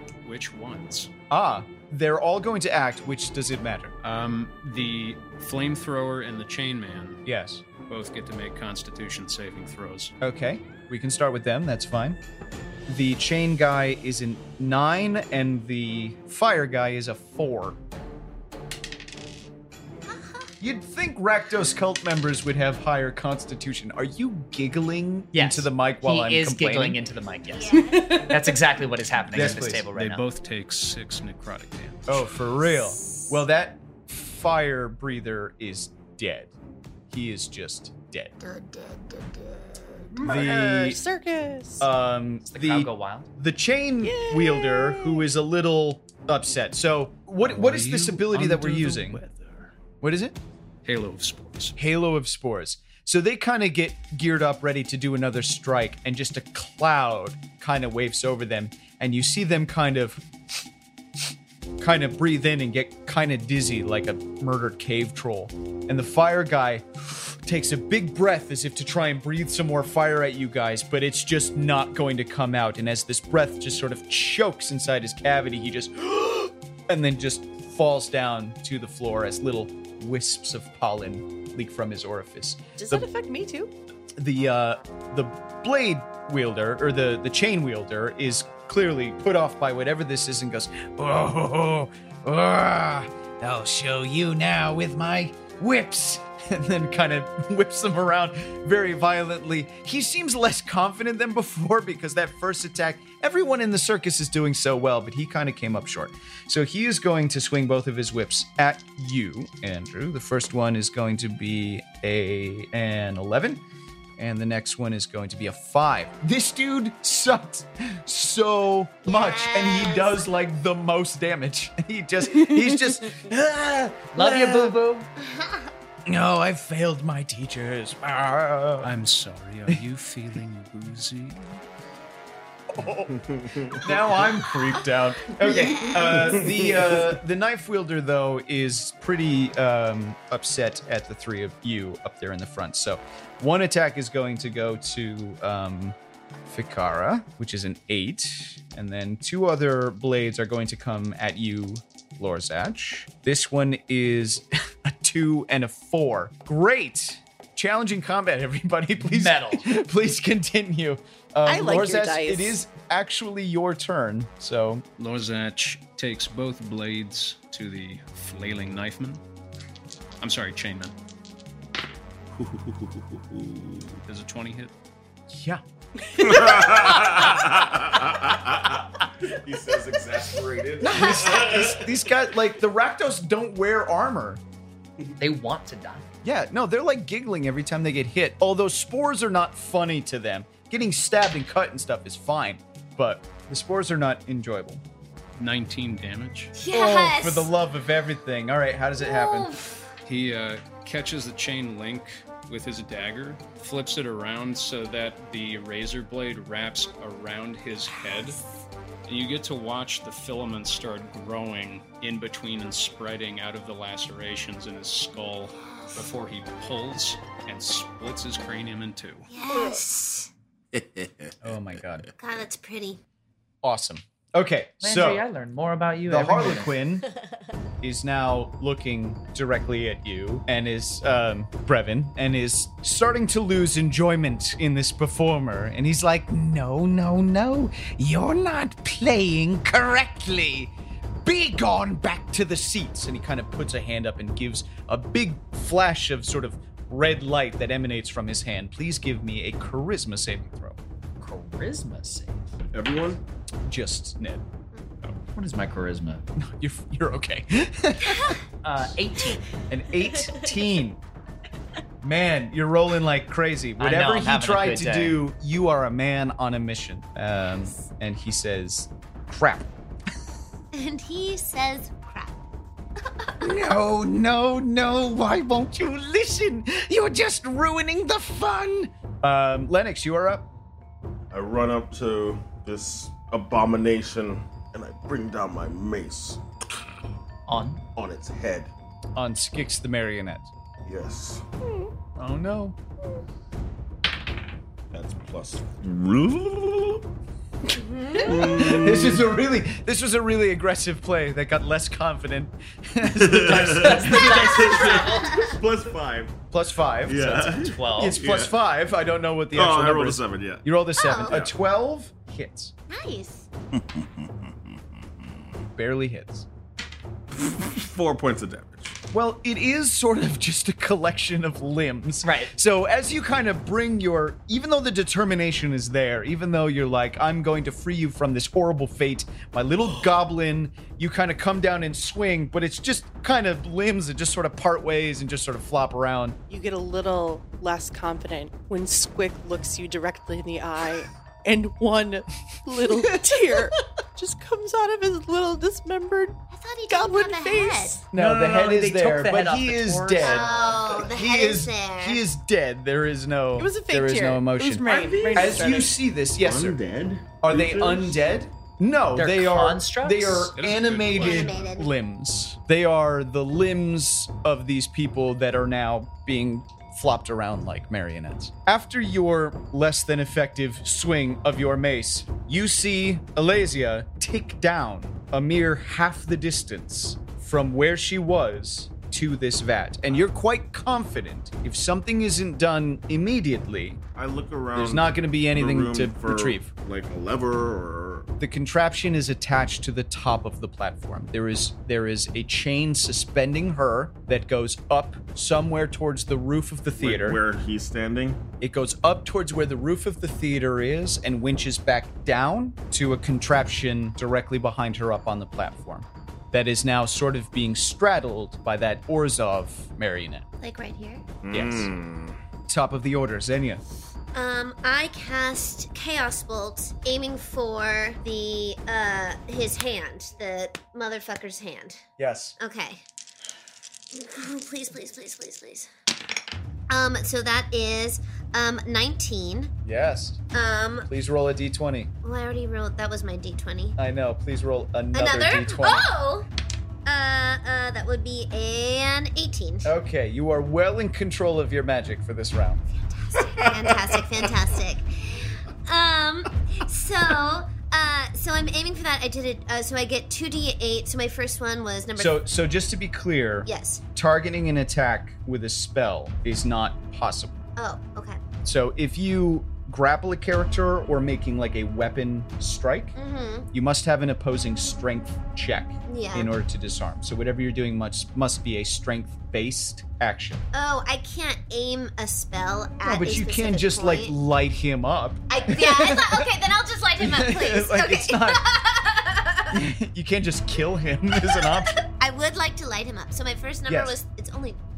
Which ones? Ah, they're all going to act. Which does it matter? Um, the flamethrower and the chainman Yes. both get to make Constitution saving throws. Okay, we can start with them. That's fine. The chain guy is a nine, and the fire guy is a four. Uh-huh. You'd think Rakdos cult members would have higher constitution. Are you giggling Yes. into the mic while he I'm is complaining? giggling into the mic, yes. That's exactly what is happening Yes, at this please. table right they now. both take six necrotic damage. Oh, for real? Well, that fire breather is dead. He is just dead. Murder The circus. um Does the, crowd go wild? the chain wielder who is a little upset. So what what is this ability that we're using? What is it? Halo of spores. Halo of spores. So they kind of get geared up, ready to do another strike, and just a cloud kind of waves over them, and you see them kind of kind of breathe in and get kind of dizzy like a murdered cave troll. And the fire guy takes a big breath as if to try and breathe some more fire at you guys, but it's just not going to come out. And as this breath just sort of chokes inside his cavity, he just and then just falls down to the floor as little wisps of pollen leak from his orifice. Does the- that affect me too? The uh, the blade wielder or the the chain wielder is clearly put off by whatever this is and goes, "Oh, ho, ho, ah, I'll show you now with my whips." And then kind of whips them around very violently. He seems less confident than before because that first attack, everyone in the circus is doing so well, but he kind of came up short. So he is going to swing both of his whips at you, Andrew. The first one is going to be a an 11 and the next one is going to be a five. This dude sucked so much, and he does like the most damage. He just, he's just, "Ah, Love you, ah, boo boo. No, I failed my teachers. Ah." I'm sorry, are you feeling woozy? now I'm creeped out. Okay. Uh, the uh, the knife wielder though is pretty um, upset at the three of you up there in the front. So one attack is going to go to um, Fikara, which is an eight, and then two other blades are going to come at you, Lorzach. This one is a two and a four. Great. Challenging combat, everybody. Please Metal. Please continue. Um, I like your Lorzaz, dice. It is actually your turn. So Lorzach takes both blades to the flailing knifeman. I'm sorry, chainman. Does a 20 hit? yeah, he says exasperated. these, these guys like the Rakdos don't wear armor. They want to die. Yeah, no, they're like giggling every time they get hit. Although spores are not funny to them. Getting stabbed and cut and stuff is fine, but the spores are not enjoyable. 19 damage. Yes. Oh, for the love of everything! All right, how does it happen? Oof. He uh, catches the chain link with his dagger, flips it around so that the razor blade wraps around his head. And you get to watch the filaments start growing in between and spreading out of the lacerations in his skull before he pulls and splits his cranium in two. Yes. Oh my god, God, that's pretty. awesome! Okay, Landry, so I learned more about you. The every minute. Harlequin is now looking directly at you and is, um, Brevin, and is starting to lose enjoyment in this performer. And he's like, No, no, no, you're not playing correctly. Be gone back to the seats. And he kind of puts a hand up and gives a big flash of sort of red light that emanates from his hand. Please give me a charisma saving throw. Charisma save. Everyone? Just Ned. What is my charisma? You're, you're okay. Uh, 18. An 18. Man, you're rolling like crazy. know, Whatever I'm he having a tried good to day. do, you are a man on a mission. Um, and he says, crap. And he says, crap. No, no, no. Why won't you listen? You're just ruining the fun. Um, Lennox, you are up. I run up to this abomination and I bring down my mace On. on its head. On Skix the Marionette. Yes. Oh, no. That's plus. This is a really, this was a really aggressive play that got less confident as the dice- plus five. plus five. Yeah. 12. It's plus Yeah. five. I don't know what the Oh, actual I number rolled a is. seven, yeah. You rolled a seven. Oh. A twelve hits. Nice. Barely hits. Four points of damage. Well, it is sort of just a collection of limbs. Right. So as you kind of bring your even though the determination is there, even though you're like, I'm going to free you from this horrible fate, my little goblin, you kind of come down and swing, but it's just kind of limbs that just sort of part ways and just sort of flop around. You get a little less confident when Squick looks you directly in the eye and one little tear just comes out of his little dismembered I thought he Goblin didn't have a face. head. No, the head they is took there, the but head off he the is torso. dead. Oh, the he head is is, there. he is dead. There is no It was a fake there is tear. no It was emotion. rain. Rain As started. you see this, yes, sir. Undead? Are they creatures? undead? No, They're they are constructs? they are That is a good animated, question. Animated. limbs. They are the limbs of these people that are now being flopped around like marionettes. After your less than effective swing of your mace, you see Alasia take down a mere half the distance from where she was to this vat. And you're quite confident if something isn't done immediately, I look around. there's not going to be the anything room to for, retrieve. Like a lever or. The contraption is attached to the top of the platform. There is there is a chain suspending her that goes up somewhere towards the roof of the theater. Like where he's standing. It goes up towards where the roof of the theater is and winches back down to a contraption directly behind her up on the platform. That is now sort of being straddled by that Orzov marionette. Like right here. Yes. Mm. Top of the order, Xenia. Um, I cast Chaos Bolt, aiming for the uh his hand, the motherfucker's hand. Yes. Okay. Please, please, please, please, please. Um, so that is Um, 19. Yes. Um, Please roll a d20. well, I already rolled. That was my d20. I know. Please roll another, Another? d20. Oh! Uh, uh, that would be an 18. Okay, you are well in control of your magic for this round. fantastic, fantastic. Um, so, uh, so I'm aiming for that. I did it. Uh, so I get two d8. So my first one was number. So, so just to be clear, yes. targeting an attack with a spell is not possible. Oh, okay. So, if you grapple a character or making like a weapon strike, Mm-hmm. you must have an opposing strength check Yeah. in order to disarm. So, whatever you're doing must must be a strength-based action. Oh, I can't aim a spell at. No, a but you can specific just like point. light him up. I, yeah, I thought, okay, then I'll just light him up, please. Like, okay. it's not- you can't just kill him as an option. I would like to light him up. So my first number Yes. was. It's only